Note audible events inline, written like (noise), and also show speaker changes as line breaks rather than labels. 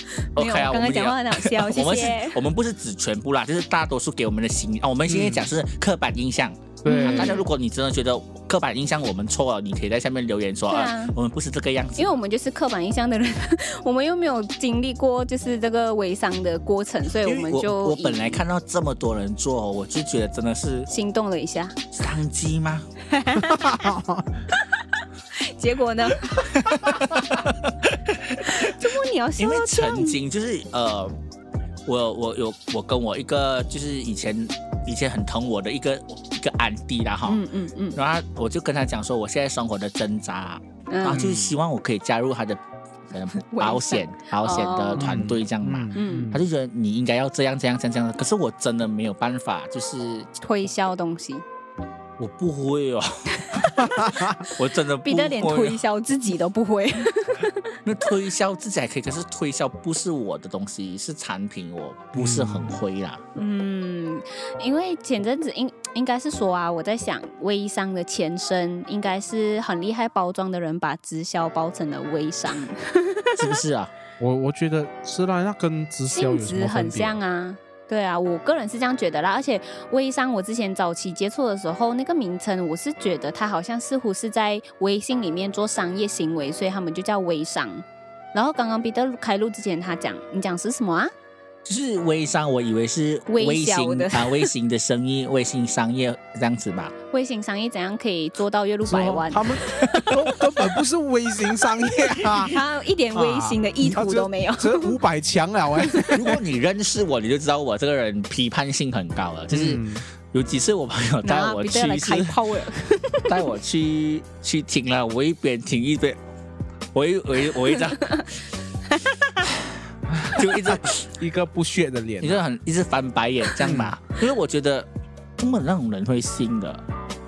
没有，
OK 啊。
(laughs) 我刚
我
刚
们也
讲
要
话很好笑，谢
(laughs) 我们是
谢。
哦我们不是指全部啦，就是大多数给我们的心啊。我们今天讲是刻板印象，
嗯
对，
大家如果你真的觉得刻板印象我们错了，你可以在下面留言说
对啊
啊，我们不是这个样子
因为。我们就是刻板印象的人， (laughs) 我们又没有经历过就是这个微商的过程，所以我
因为
们
我
就
我本来
以
看到这么多人做哦，我就觉得真的是
心动了一下，
商机吗？
结果呢？ (laughs) 周末你要笑
因为
到这样
曾经就是呃，我我有我跟我一个就是以前以前很疼我的一个一个安迪啦哈，
嗯嗯嗯
然后他我就跟他讲说我现在生活的挣扎，然后
嗯
就是希望我可以加入他的
(laughs)
呃保险保险的团队这样嘛。
哦嗯
他就觉得你应该要这样这样这样这样，可是我真的没有办法，就是
推销东西，
我不会
(laughs)
哦，我真的不会
彼
哦
得连推销自己都不会。 (laughs)
那推销自己还可以，可是推销不是我的东西，是产品，我不是很
(laughs)
会啦。
嗯，因为前阵子应应该是说啊，我在想微商的前身应该是很厉害包装的人把直销包成了微商，
是不是啊？
我我觉得是啦，那跟直销
性
有什
质
么分
很
别？
像啊。对啊，我个人是这样觉得啦。而且微商，我之前早期接触的时候，那个名称我是觉得它好像似乎是在微信里面做商业行为，所以他们就叫微商。然后刚刚彼得开录之前，他讲你讲是什么啊？
就是微商，我以为是微
微小
型
的
啊，微型的生意，微型商业这样子吧。
微型商业怎样可以做到月入
是哦
百万？
他们 (laughs) 根根本不是微型商业 (laughs) 啊，
他一点微型的意图都没有。
只五百强了哎，
如果你认识我，你就知道我这个人批判性很高了。就是
嗯
有几次我朋友带
然后
我
彼
去
得来开
是
炮了，
(laughs) 带我去去听了，我一边听一边，我一我一我一张就一直
(laughs) 一个不屑的脸啊
你，就很一直翻白眼这样吧，因为我觉得根本那种人会信的，